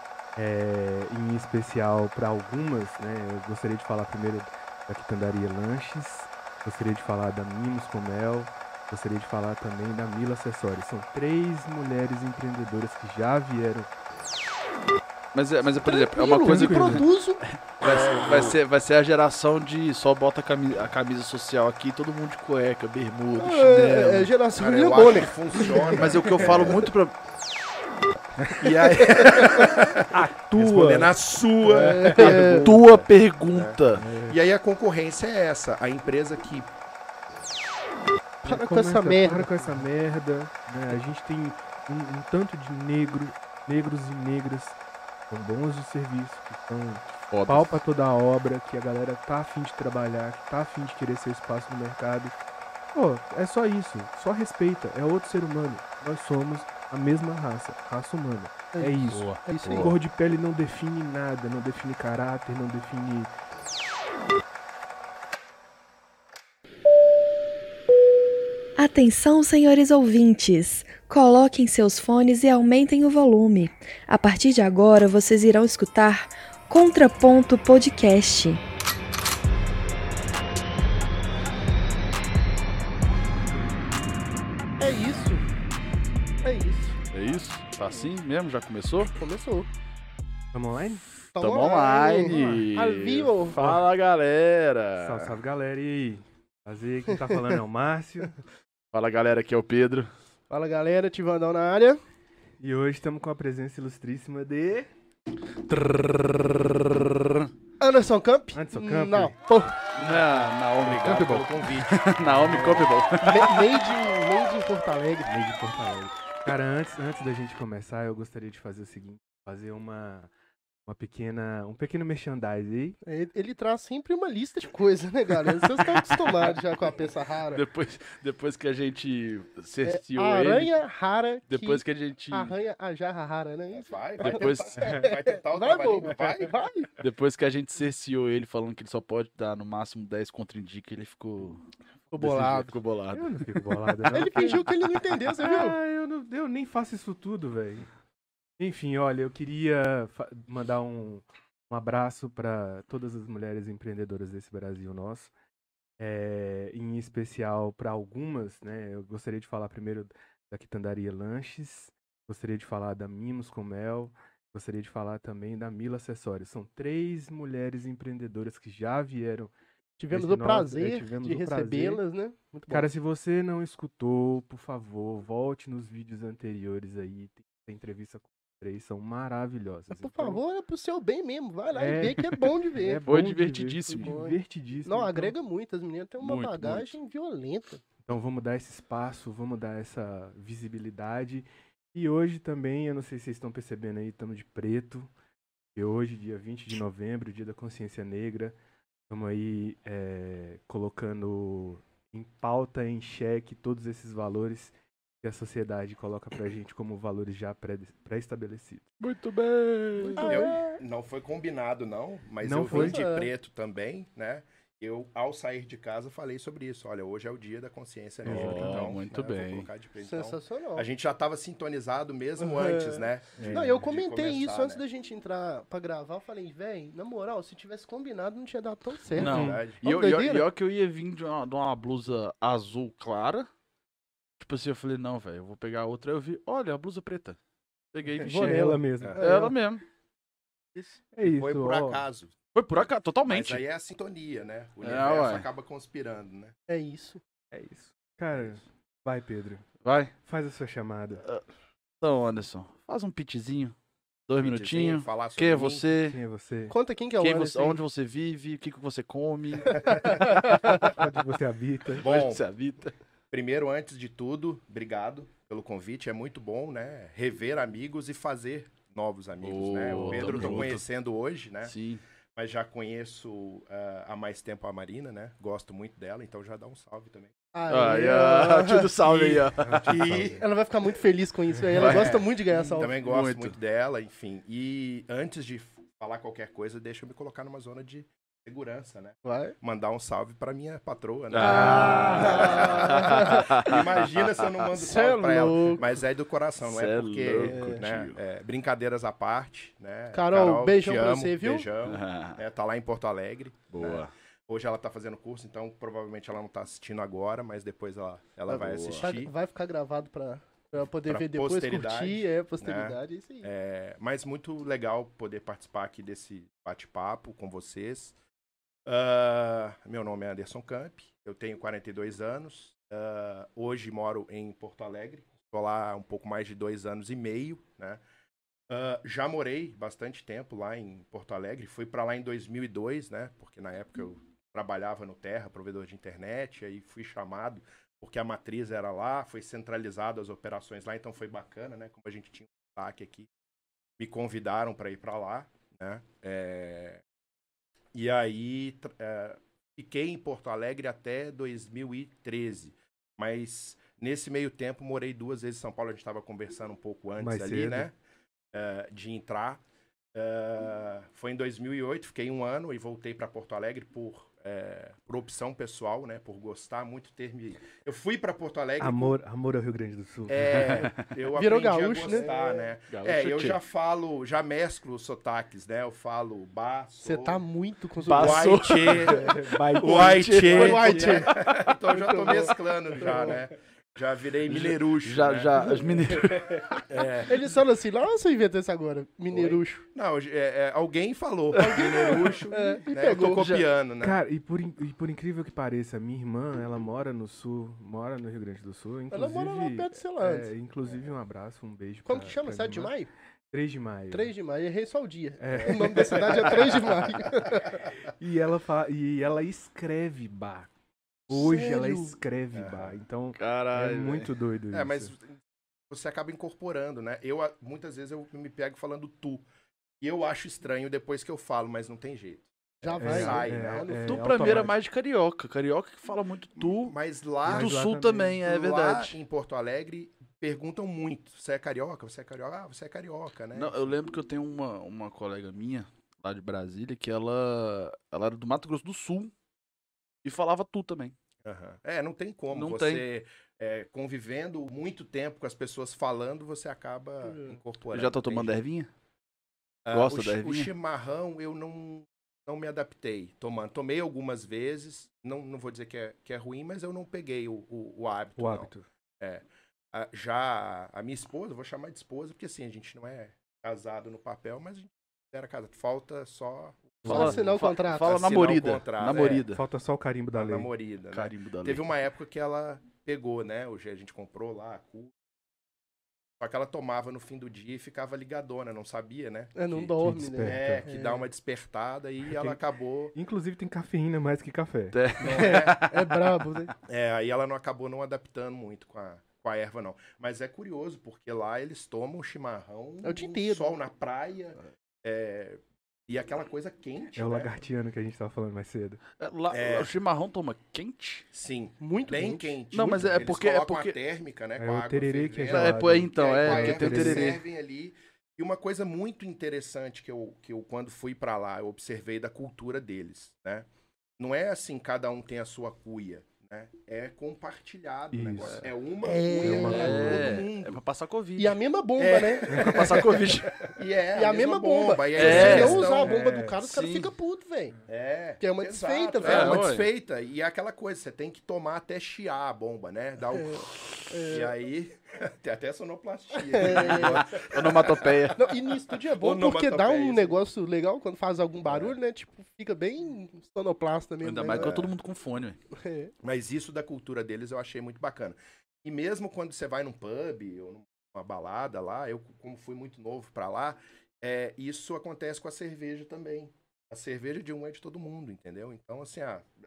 é, em especial para algumas, né? Eu gostaria de falar primeiro da Quitandaria Lanches, gostaria de falar da Mimos com Mel, gostaria de falar também da Mila Acessórios. São três mulheres empreendedoras que já vieram Mas, é- mas é, por exemplo, é uma coisa que produzo. vai ser, vai, ser, vai ser a geração de só bota a camisa, a camisa social aqui, todo mundo de cueca, bermuda, chinelo. É, é geração Cara, de eu acho bolha. que funciona. Mas é o que eu falo muito pra. E aí, tua Respondendo a sua. É. a tua pergunta. E aí a concorrência é essa. A empresa que Para com Começa- essa merda. Para com essa merda. né? A gente tem um, um tanto de negro, negros e negras que são bons de serviço, que estão É. pau pra toda a obra, que a galera tá afim de trabalhar, que tá afim de querer seu espaço no mercado. Pô, é só isso. Só respeita. É outro ser humano. Nós somos a mesma raça, raça humana. É isso. Boa. É isso aí. Cor de pele não define nada, não define caráter, não define. Atenção, senhores ouvintes! Coloquem seus fones e aumentem o volume. A partir de agora, vocês irão escutar Contraponto Podcast. É isso. É isso. É isso? Tá assim mesmo? Já começou? Começou. Vamos online? Tá Tamo online. Ao vivo. Tá, Fala Salve, galera! salve galera. E aí? Fazer quem tá falando é o Márcio. Fala galera, aqui é o Pedro. Fala galera, Tivandão na área. E hoje estamos com a presença ilustríssima de. Anderson Camp? Anderson Camp? Não. Pô, Na, Ah, Naomi Gato. pelo convite. Naomi Campbell. me- made, in- made em Porto Alegre. Meio de Porto Alegre. Cara, antes, antes da gente começar, eu gostaria de fazer o seguinte: fazer uma, uma pequena. um pequeno merchandise aí. Ele, ele traz sempre uma lista de coisas, né, galera? Vocês estão acostumados já com a peça rara. Depois, depois que a gente cerceou É, A ele. aranha rara Depois que que a gente. arranha a jarra rara, né? Vai, vai Depois, tentar, vai tentar o Vai, é bobo. trabalhinho. Vai, Vai. né? depois que a gente cerceou ele falando que ele só pode dar no máximo 10 contra-indica, ele ficou. Ficou desse jeito, bolado. Ficou bolado. Eu não fico bolado, não. Ele fingiu que ele não entendeu, você viu? Ah, eu, não- eu nem faço isso tudo, velho. Enfim, olha, eu queria fa- mandar um, um abraço para todas as mulheres empreendedoras desse Brasil nosso. É, em especial para algumas, né? Eu gostaria de falar primeiro da Quitandaria Lanches, gostaria de falar da Mimos com Mel, gostaria de falar também da Mila Acessórios. São três mulheres empreendedoras que já vieram. Tivemos Desde o nós, é, prazer tivemos de o prazer. recebê-las, né? Muito bom. Cara, se você não escutou, por favor, volte nos vídeos anteriores aí. Tem essa entrevista com os três, são maravilhosas. Por Então, favor, é pro seu bem mesmo. Vai lá É. e vê que é bom de ver. é Foi bom de ver, divertidíssimo. foi Foi. divertidíssimo. Não, então, agrega muito. As meninas têm uma Muito, bagagem violenta. Então vamos dar esse espaço, vamos dar essa visibilidade. E hoje também, eu não sei se vocês estão percebendo aí, estamos de preto. E hoje, dia 20 de novembro, dia da consciência negra, estamos aí é, colocando em pauta, em xeque, todos esses valores que a sociedade coloca pra gente como valores já pré- pré-estabelecidos. Muito bem! Então, Eu- não foi combinado, não, mas Não eu foi? vim de É. preto também, né? Eu, ao sair de casa, falei sobre isso. Olha, hoje é o dia da consciência negra. Oh, então, muito né, eu vou bem. colocar de preto, então. Sensacional. a gente já tava sintonizado mesmo É. antes, né? Não, eu de comentei começar, isso antes né? da gente entrar pra gravar. Eu falei, véi, na moral, se tivesse combinado, não tinha dado tão certo. Não. Verdade. E eu, Vamos e eu, doideira? e eu que eu ia vir de uma, de uma blusa azul clara. Tipo assim, eu falei, não, velho, eu vou pegar outra. Aí Eu vi, olha, a blusa preta. Peguei e vesti. Vou nela. Ela mesmo. É. Ela mesmo. É isso. Foi por ó. acaso. Foi por acaso, Mas totalmente. aí é a sintonia, né? O É, universo ué. acaba conspirando, né? É isso. É isso. Cara, vai, Pedro. Vai. Faz a sua chamada. Então, Anderson, faz um pitzinho. Dois Me minutinhos. dizer, falar sobre Quem é mim. você? Quem é você? Conta quem que é o Quem Anderson. você onde você vive? O que, que você come? Onde você habita? onde Bom, você habita? Primeiro, antes de tudo, obrigado pelo convite. É muito bom, né? Rever amigos e fazer novos amigos, Ô, né? O Pedro Oh, tamo eu tô junto. conhecendo hoje, né? Sim. Mas já conheço ah, há mais tempo a Marina, né? Gosto muito dela, então já dá um salve também. Aí, ó. Tio do salve aí, ó. E Ela vai ficar muito feliz com isso. véi. Ela Vai. gosta muito de ganhar salva. também gosto Muito. muito. dela, enfim. E antes de falar qualquer coisa, deixa eu me colocar numa zona de segurança, né? Vai. Mandar um salve pra minha patroa, né? Ah. Imagina se eu não mando Cê é salve pra ela. louco. Mas é do coração, não Cê é é porque. louco, né, tio. é, brincadeiras à parte, né? Carol, beijão te pra amo, você, viu? Beijão. Ah, né, tá lá em Porto Alegre. né? Boa. Hoje ela tá fazendo curso, então provavelmente ela não tá assistindo agora, mas depois ela, Tá ela vai boa. assistir. Vai, vai ficar gravado pra, pra poder Pra ver depois, posteridade, curtir, é, posteridade, é isso aí. É, mas muito legal poder participar aqui desse bate-papo com vocês. Ah, meu nome é Anderson Camp, eu tenho 42 anos. ah, hoje moro em Porto Alegre, estou lá há um pouco mais de dois anos e meio, né? Ah, já morei bastante tempo lá em Porto Alegre, fui para lá em 2002, né? Porque na época eu trabalhava no Terra, provedor de internet, aí fui chamado porque a matriz era lá, foi centralizado as operações lá, então foi bacana, né? Como a gente tinha um destaque aqui me convidaram para ir para lá, né? É, E aí tr- é, fiquei em Porto Alegre até 2013, mas nesse meio tempo morei duas vezes em São Paulo. A gente estava conversando um pouco antes Mais ali, cedo. né? É, de entrar. É, foi em 2008, fiquei um ano e voltei para Porto Alegre por é, por opção pessoal, né? Por gostar muito ter me. Eu fui para Porto É Alegre. Amor, amor ao Rio Grande do Sul. né? É, eu Virou aprendi gaúcho, a né? gostar, né? Gaúcho É, eu tio. já falo, já mesclo os sotaques, né? Eu falo baço. Você tá muito com os Passa- Guaitê. Foi Guaitê. White. Então eu já tô Muito bom. mesclando já, né? Já virei mineirucho, Já, né? já, as mineiras. É. Eles falam assim, nossa, eu inventei isso agora, mineirucho. Não, é- é, alguém falou mineiruxo, É, me né? Eu tô pegou. copiando, né? Cara, e por, in- e por incrível que pareça, minha irmã, ela mora no sul, mora no Rio Grande do Sul, inclusive... Ela mora lá perto do seu lado. é, inclusive um abraço, um beijo Como pra- tá, que chama? pra Cidade de minha irmã. Maio? 3 de maio. 3 de Maio, errei só o dia. É. O nome da cidade é 3 de Maio. E ela, fa... e ela escreve bar. Hoje ela Sério? É. escreve Aham. bar. Então Caralho. é muito doido isso. É, mas você acaba incorporando, né? Eu, a- muitas vezes, eu me pego falando tu. E eu acho estranho depois que eu falo, mas não tem jeito. Já É, vai. sai, é, né? é, Tu, é pra mim, era automático. mais de carioca. Carioca que fala muito tu. Mas lá... Mas do lá sul também. também, é verdade. Lá em Porto Alegre, perguntam muito. Você é carioca? Você é carioca? Ah, você é carioca, né? Não, eu lembro que eu tenho uma, uma colega minha, lá de Brasília, que ela, ela era do Mato Grosso do Sul e falava tu também. Aham. É, não tem como. Não você é, convivendo muito tempo com as pessoas falando, você acaba Hum. incorporando. Já tá não tem tomando jeito. ervinha? Ah, Gosta o, da chi- O ervinha? chimarrão eu não, não me adaptei tomando. Tomei algumas vezes, não, não vou dizer que é, que é ruim, mas eu não peguei o, o, o hábito. O não. hábito. Ah, já a minha esposa, eu vou chamar de esposa, porque assim, a gente não é casado no papel, mas a gente era casado. Falta só Só assinar o fa- contrato. Fala Assinar o namorida. contrato, namorida. Falta só o carimbo da a lei. namorada, né? Carimbo da lei. Teve uma época que ela pegou, né? Hoje a gente comprou lá a cu. Só que ela tomava no fim do dia e ficava ligadona, não sabia, né? É, não que, dorme, desperta. né? É, que É. dá uma despertada e ela acabou. Inclusive tem cafeína mais que café. É brabo, né? É, aí ela não acabou não adaptando muito com a, com a erva, não. Mas é curioso, porque lá eles tomam o chimarrão É o dia no inteiro. sol na praia. é, e aquela coisa quente. É o né? lagartiano que a gente tava falando mais cedo. É, lá- É. O chimarrão toma quente? Sim. Muito Bem quente. quente. Não, mas é Eles porque- é colocam porque- a térmica, né? É com o a água tererê que é fervendo. gelado. É, pô, então, E aí, é, com a que tem o erva, eles tererê. servem ali. E uma coisa muito interessante que eu, que eu quando fui pra lá, eu observei da cultura deles, né? Não é assim, cada um tem a sua cuia, né? É compartilhado o Isso. negócio. É uma É. cuia É uma pra cuia. todo É, é mundo. pra passar Covid. E a mesma bomba, É. né? É pra passar Covid. E é E a mesma bomba. E aí, É. Se eles eu usar a estão- bomba é, do cara, os caras sim. ficam putos, velho. É. Que é uma Exato, desfeita, é, velho. É uma Ué. desfeita. E é aquela coisa, você tem que tomar até chiar a bomba, né? Dá o... É, E aí, tem até sonoplastia. né? Onomatopeia. Não, e nisso tudo é bom, porque Onomatopeia, dá um isso. negócio legal quando faz algum barulho, né? Tipo, fica bem sonoplasta mesmo. Ainda né? mais que é todo mundo com fone, velho. É. Mas isso da cultura deles eu achei muito bacana. E mesmo quando você vai num pub ou numa balada lá, eu, como fui muito novo pra lá, é, isso acontece com a cerveja também. A cerveja de um é de todo mundo, entendeu? Então, assim, ah,